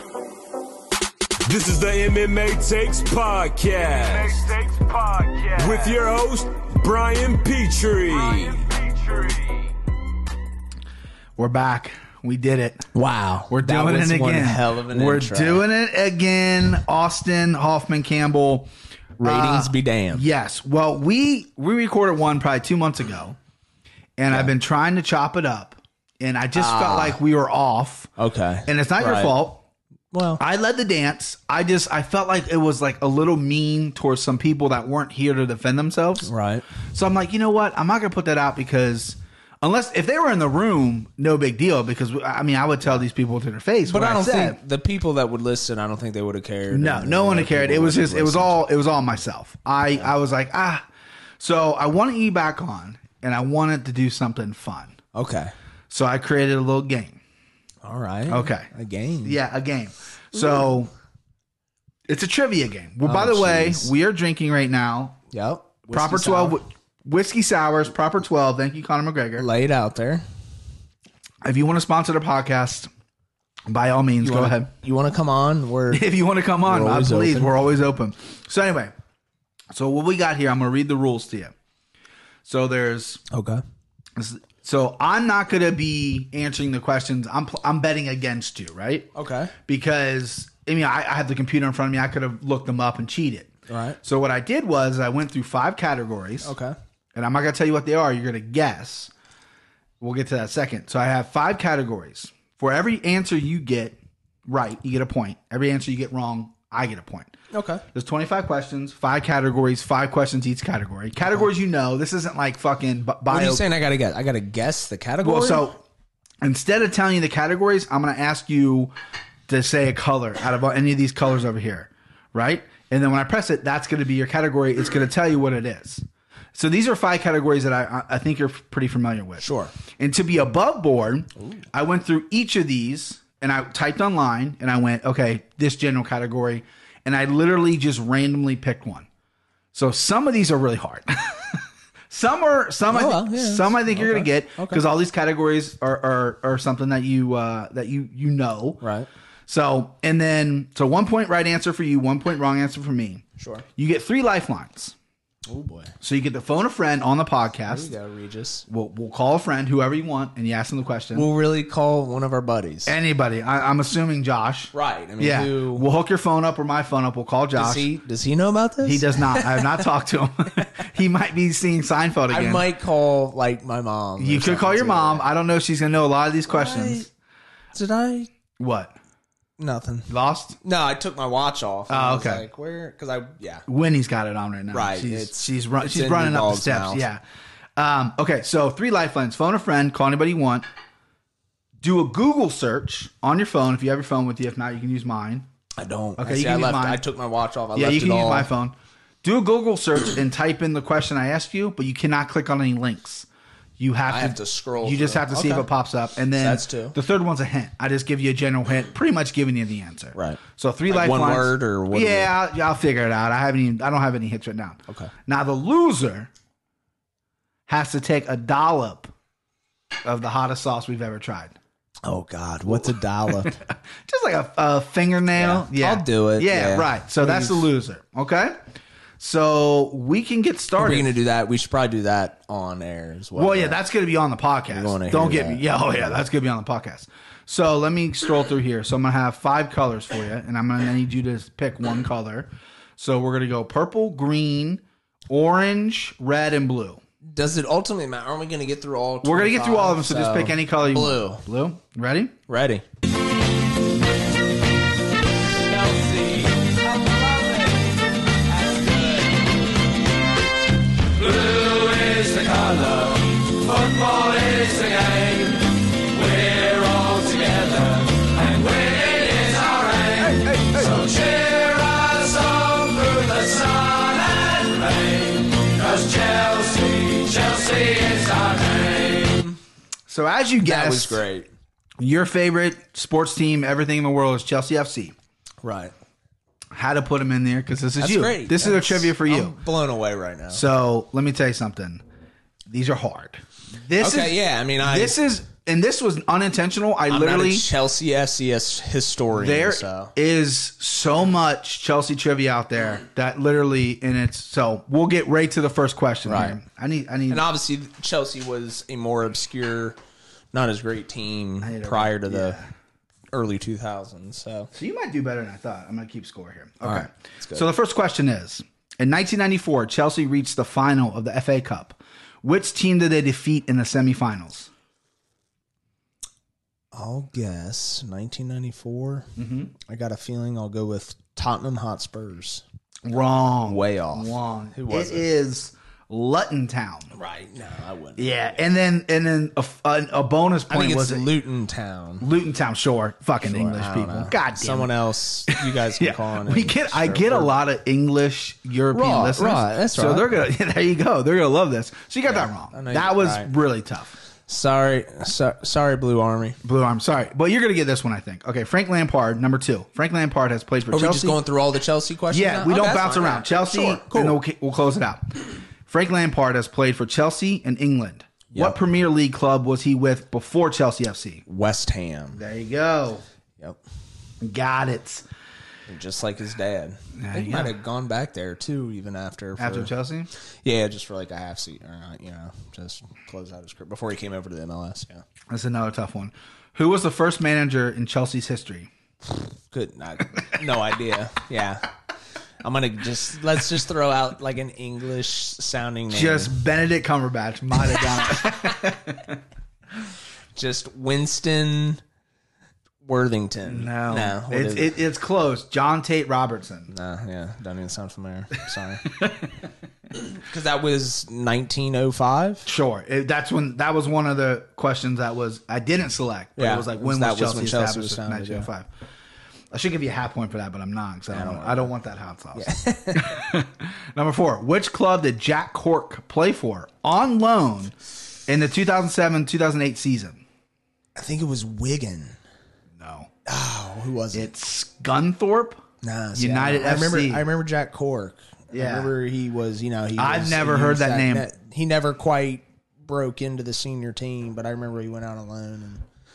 This is the MMA Takes Podcast with your host, Brian Petrie. We're back. We did it. wow We're doing it again. hell of an We're intro. doing it again. Austin Hoffman Campbell. ratings Uh, be damned Yes. Well, we we recorded one probably two months ago, and I've been trying to chop it up, and I just felt like we were off, okay and it's not your Oh. Right. fault. well I led the dance. I just I felt like it was like a little mean towards some people that weren't here to defend themselves. right So I'm like, you know what? I'm not gonna put that out because unless if they were in the room, no big deal. Because I mean, I would tell these people to their face. but what I don't said. think the people that would listen I don't think they would have cared No, And no one the had cared. people It was that just, it was listened. all, it was all myself. I, I was like, ah. So I wanted you back on, and I wanted to do something fun. okay So I created a little game. all right Okay. a game Yeah, a game. So it's a trivia game. Well, by Oh, the way, jeez. we are drinking right now. yep Whiskey proper sour. twelve whi- whiskey sours. Proper twelve. Thank you, Conor McGregor. laid out there If you want to sponsor the podcast, by all means, go wanna- ahead. you want to come on we're if you want to come on, We're uh, always please, open. we're always open. So anyway, so what we got here, I'm gonna read the rules to you. So there's, okay so I'm not gonna be answering the questions. I'm pl- I'm betting against you, right? okay Because I mean, I, I have the computer in front of me. I could have looked them up and cheated. all right So what I did was I went through five categories. Uh. okay And I'm not going to tell you what they are. You're going to guess. We'll get to that second. So I have five categories. For every answer you get right, you get a point. Every answer you get wrong, I get a point. okay There's 25 questions, five categories, five questions each category. Categories you know. This isn't like fucking bi- bio. What are you saying? I gotta guess. I gotta guess the category. Well, so instead of telling you the categories, I'm going to ask you to say a color out of any of these colors over here, right? And then when I press it, that's going to be your category. It's going to tell you what it is. So these are five categories that I, I think you're pretty familiar with. Sure. And to be above board, I went through each of these and I typed online and I went, okay, this general category. And I literally just randomly picked one. So some of these are really hard. some are some I Oh, thi- well, yeah, some I think you're gonna get Okay. because all these categories are, are are something that you uh, that you you know. right. So and then so one point right answer for you, one point wrong answer for me. Sure. You get three lifelines. Oh boy. So you get the phone a friend on the You podcast. go, Regis. We'll, we'll call a friend, whoever you want, and you ask them the question. We'll really call one of our buddies. Anybody? I, I'm assuming Josh. right. I mean, Yeah. who- We'll hook your phone up or my phone up. We'll call Josh. does he does he know about this? He does not. I have not talked to him. he might be seeing Seinfeld I again. might call like my mom. or you could something, call your too. mom. I don't know if she's gonna know a lot of these questions. Did I? What? Nothing. Lost? No, I took my watch off. and Oh, I was okay. Like where? Because I yeah. Winnie's got it on right now. Right, She's it's- she's, run, it's she's in running the up the dog's steps. mouth. Yeah. Um, okay, so three lifelines: phone a friend, call anybody you want. Do a Google search on your phone if you have your phone with you. If not, you can use mine. I don't. I, Okay, you see, can I use left. mine. I took my watch off. I yeah, left you can it use all. my phone. Do a Google search and type in the question I asked you, but you cannot click on any links. You have, I to, have to scroll You just through. have to see if Okay. it pops up, and then that's two. The third one's a hint. I just give you a general hint, pretty much giving you the answer. Right. So three Like one lifelines. word or what do we- yeah, I'll, yeah, I'll figure it out. I haven't even. I don't have any hits right now. Okay. Now the loser has to take a dollop of the hottest sauce we've ever tried. Oh God, what's a dollop? Just like a, a fingernail. Yeah. Yeah. I'll do it. Yeah, Yeah. right. So that's the loser. Okay. So we can get We're started. gonna do that. We should probably do that on air as well. well, yeah, that's going to be on the wanna podcast. Don't hear get me. that. Yeah, oh, yeah, that's going to be on the podcast. So let me scroll through here. So I'm going to have five colors for you, and I'm going to need you to pick one color. So we're going to go purple, green, orange, red, and blue. Does it ultimately matter? Aren't we gonna get through all? We're going to get through all of them, so, 25? just pick any color you Blue. want. Blue. Ready? Ready. So as you That guessed, was great. your favorite sports team, everything in the world, is Chelsea FC. Right. how to put them in there because this is That's you. great. This is a That's- trivia for you. I'm blown away right now. so let me tell you something. These are hard. This Okay, is, yeah, I mean, I- this is and this was unintentional. I I'm literally not a Chelsea SCS historian. there is so. so much Chelsea trivia out there that literally in its so we'll get right to the first question. Right. here. I need I need and obviously Chelsea was a more obscure, not as great team need a- prior to the early 2000s. So So you might do better than I thought. I'm going to keep score here. Okay. right, let's go. so the first question is In 1994, Chelsea reached the final of the FA Cup. Which team did they defeat in the semifinals? I'll guess 1994. Mm-hmm. I got a feeling I'll go with Tottenham Hotspurs. Wrong. Way off. Wrong. Who was it? it is Luton Town. Right. No, I wouldn't. Yeah. And then and then a, a, a bonus I think point it's was it Luton Town. Luton Town. Sure. Fucking English I don't people. know. God damn. Someone it. else. You guys can call Yeah, in. we and get. I start get a working. lot of English European Right, listeners. right, that's so right. they're gonna. there you go. They're gonna love this. So you got that I wrong. know you- That was right. really tough. Sorry, so, sorry, Blue Army. Blue Arm, sorry. But you're going to get this one, I think. Okay, Frank Lampard, number two. Frank Lampard has played for Are we just Chelsea. going through all the Chelsea questions? yeah, now? we Okay, don't oh, that's bounce fine. around. Chelsea, Sure, cool. and then we'll, we'll close it out. Frank Lampard has played for Chelsea and England. What Premier League club was he with before Chelsea FC? West Ham. There you go. Yep. Got it. Just like his dad. I think he yeah. might have gone back there too, even after. For, After Chelsea? Yeah, just for like a half seat or not, you know, just close out his career before he came over to the MLS. Yeah. That's another tough one. Who was the first manager in Chelsea's history? Good. Not, no idea. Yeah. I'm going to just, let's just throw out like an English sounding name. Just Benedict Cumberbatch might have done it. Just Winston Worthington. No, No. what it's is it, it's close. John Tate Robertson. No, yeah, don't even sound familiar. Sorry, because that was 1905. Sure, It- that's when that was one of the questions that was I didn't select. But Yeah, it was like it was- when that was was Chelsea when Chelsea established was in founded, yeah. 1905? I should give you a half point for that, but I'm not because I don't. I don't want that hot sauce. Number four, which club did Jack Cork play for on loan in the 2007-2008 season? I think it was Wigan. No, Oh, who was it? it's Gunthorpe. Nah, United I, don't know. I FC. remember. I remember Jack Cork. Yeah. I remember he was. You know, he. I've was- never he heard was that name. he never quite broke into the senior team, but I remember he went out alone. And I